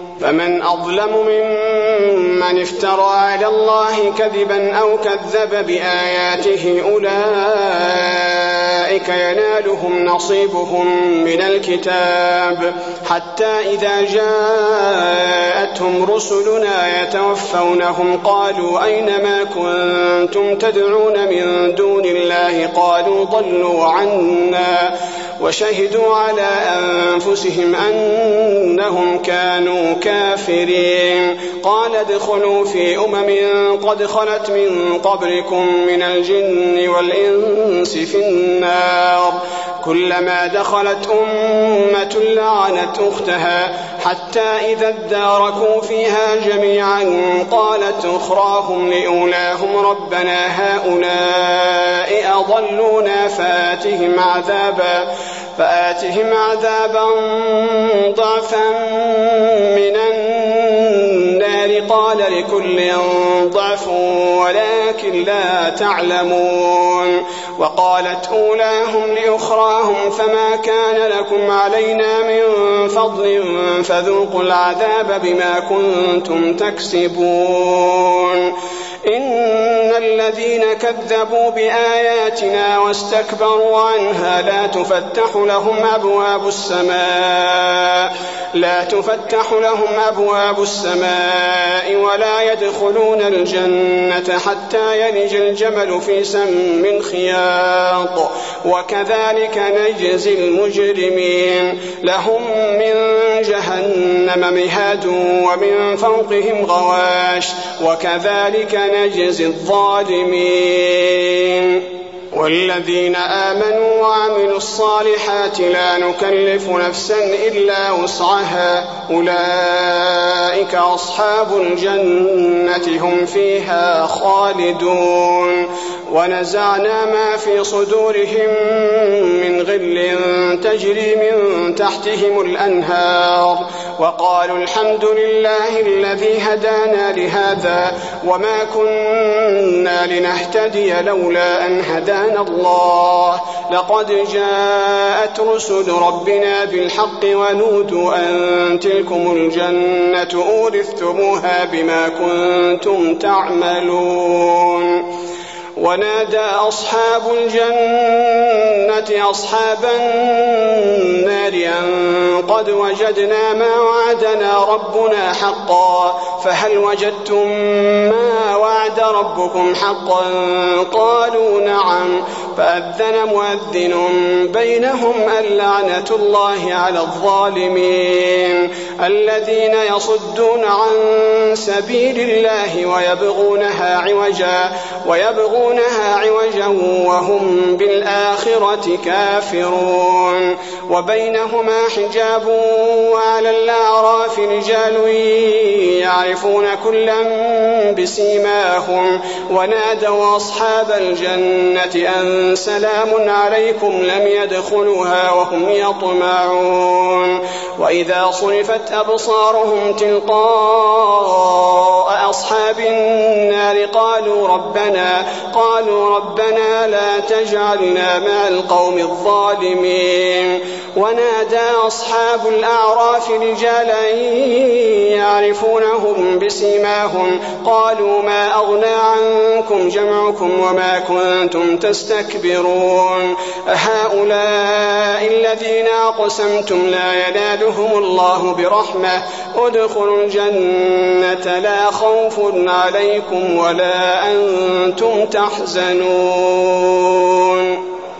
فمن أظلم ممن افترى على الله كذبا أو كذب بآياته أولئك ينالهم نصيبهم من الكتاب حتى إذا جاءتهم رسلنا يتوفونهم قالوا أين ما كنتم تدعون من دون الله قالوا ضلوا عنا وشهدوا على أنفسهم أنهم كانوا كافرين قال ادخلوا في أمم قد خلت من قبلكم من الجن والإنس في النار. كلما دخلت أمة لعنت أختها حتى إذا اداركوا فيها جميعا قالت أخراهم لأولاهم ربنا هؤلاء أضلونا فآتهم عذابا فآتهم عذابا ضعفا من قال لكل ضعف ولكن لا تعلمون. وقالت أولاهم لأخراهم فما كان لكم علينا من فضل فذوقوا العذاب بما كنتم تكسبون. الذين كذبوا بآياتنا واستكبروا عنها لا تفتح لهم أبواب السماء لا تفتح لهم أبواب السماء ولا يدخلون الجنة حتى يلج الجمل في سم الخياط. وكذلك نجزي المجرمين لهم من جهنم مهاد ومن فوقهم غواش. وكذلك نجزي الظالمين الظالمين والذين آمنوا وعملوا الصالحات لا نكلف نفسا إلا وسعها. أولئك أصحاب الجنة هم فيها خالدون. ونزعنا ما في صدورهم من غل تجري من تحتهم الأنهار. وقالوا الحمد لله الذي هدانا لهذا وما كنا لنهتدي لولا أن هدانا الله. لقد جاءت رسل ربنا بالحق ونودوا أن تلكم الجنة أورثتموها بما كنتم تعملون. ونادى أصحاب الجنة أصحاب النار أن قد وجدنا ما وعدنا ربنا حقا فهل وجدتم ما وعد ربكم حقا؟ قالوا نعم. فأذن مؤذن بينهم اللعنة الله على الظالمين الذين يصدون عن سبيل الله ويبغونها عوجا ويبغونها عوجا وهم بالآخرة كافرون. وبينهما حجاب وعلى الأعراف رجال يعرفون كلا بسيماهم. ونادوا أصحاب الجنة أن سلام عليكم لم يدخلوها وهم يطمعون. وإذا صرفت أبصارهم تلقاء أصحاب النار قالوا ربنا قالوا ربنا لا تجعلنا مع القوم الظالمين. ونادى أصحاب الأعراف رجالا يعرفونهم بسيماهم. قالوا ما أغنى عنكم جمعكم وما كنتم تستكبرون. هؤلاء الذين أقسمتم لا ينالهم الله برحمة. ادخلوا الجنة لا خوف عليكم ولا أنتم تحزنون